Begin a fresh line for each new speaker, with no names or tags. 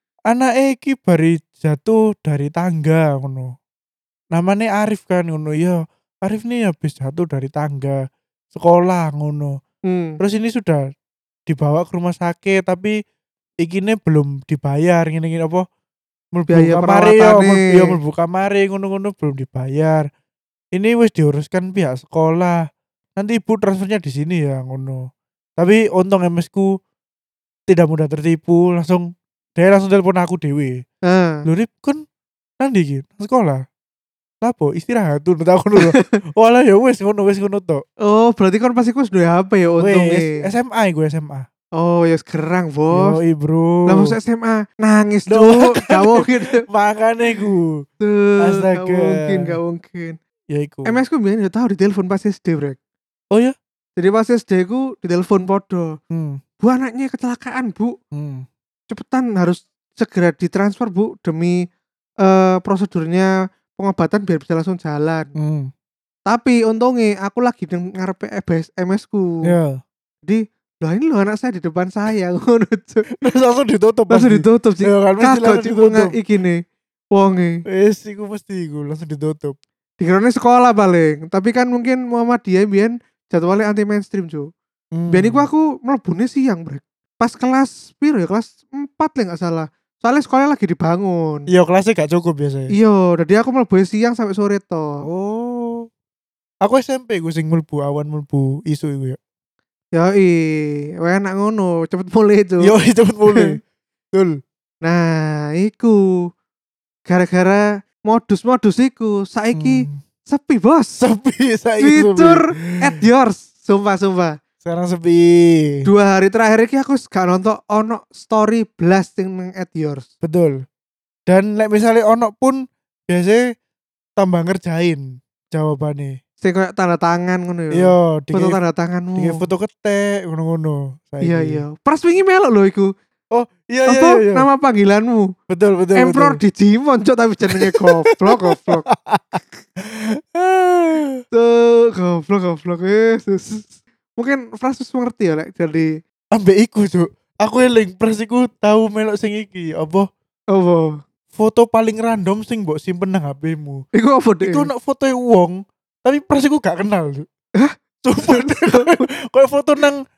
anake iki bari jatuh dari tangga ngono. Namanya Arif kan ngono ya. Arif nih habis jatuh dari tangga sekolah ngono.
Hmm.
Terus ini sudah dibawa ke rumah sakit tapi ikine belum dibayar ngene-ngene apa ya, mlebu
Biaya
kamare yo
perawatane.
mlebu- yo mlebu kamare ngono-ngono belum dibayar. Ini wis diuruskan pihak sekolah. Nanti ibu transfernya di sini ya ngono. Tapi untung MS ku tidak mudah tertipu, langsung dia langsung telepon aku dewe.
Heeh.
Lho Rip kan nanti iki nang sekolah. Lapo istirahat tuh tak ngono lho. Walah ya wis ngono wis ngono tok.
Oh, berarti kon pasti kuwi duwe HP ya
Wis
untungnya.
SMA gue SMA.
Oh, ya gerang, Bos.
Yoi bro.
Lah masuk SMA nangis
Loh,
tuh, gak mungkin.
Makane ku.
Tuh,
Astaga.
Gak mungkin, gak mungkin.
Ya iku.
MS ku biyen ya tau ditelepon pas SD, Brek.
Oh ya?
Jadi pas SD ku ditelepon podo.
Hmm.
Bu anaknya kecelakaan, Bu.
Hmm.
Cepetan harus segera ditransfer, Bu, demi eh, prosedurnya pengobatan biar bisa langsung jalan.
Hmm.
Tapi untungnya aku lagi nang ngarepe E EBS MS ku.
Ya.
Jadi, loh ini loh anak saya di depan saya ngono Cuk.
Terus langsung ditutup.
langsung
pasti.
ditutup sih
Ya kan mesti
kagak
langsung
cipunga
ditutup.
iki nih wonge
Wis iku mesti iku langsung ditutup.
dikiranya sekolah paling tapi kan mungkin Muhammadiyah biyen jadwalnya anti mainstream cuy
Hmm.
biyen iku aku melebunnya siang brek pas kelas piro ya kelas 4 lah nggak salah soalnya sekolahnya lagi dibangun
Iya kelasnya gak cukup biasanya.
iyo jadi aku melebu siang sampai sore to
Oh. Aku SMP gue sing mulbu awan mulbu isu iku ya.
ya i enak ngono cepet mulai itu
Yo cepet mulai. Betul.
nah iku gara-gara modus-modus iku saiki
Hmm.
sepi bos
sepi saiki sepi.
Twitter at yours sumpah sumpah
Sekarang sepi.
dua hari terakhir ini aku gak nonton ono story blasting neng at yours
Betul. Dan like misalnya ono pun biasanya tambah ngerjain jawabannya.
sing kayak tanda tangan ngono ya
Yo,
foto
dikei-
tanda tanganmu
dikei Iya, foto ketek ngono-ngono. saiki.
iya iya pas wingi melok lho iku
Oh, iya iya
apa
iya. iya.
nama panggilanmu
Betul betul.
Emperor Digimon cok tapi jenenge goblok goblok
betul.
tuh goblok goblok eh sus. mungkin Frasus mengerti ya lek jadi
Ambek iku, Cuk. Aku eling pres iku tahu melok sing iki apa
apa
foto paling random sing mbok simpen nang HP-mu.
iku apa deh
Iku ono foto e wong, tapi pres iku gak kenal, Cuk.
Hah?
Sumpah. Kayak foto nang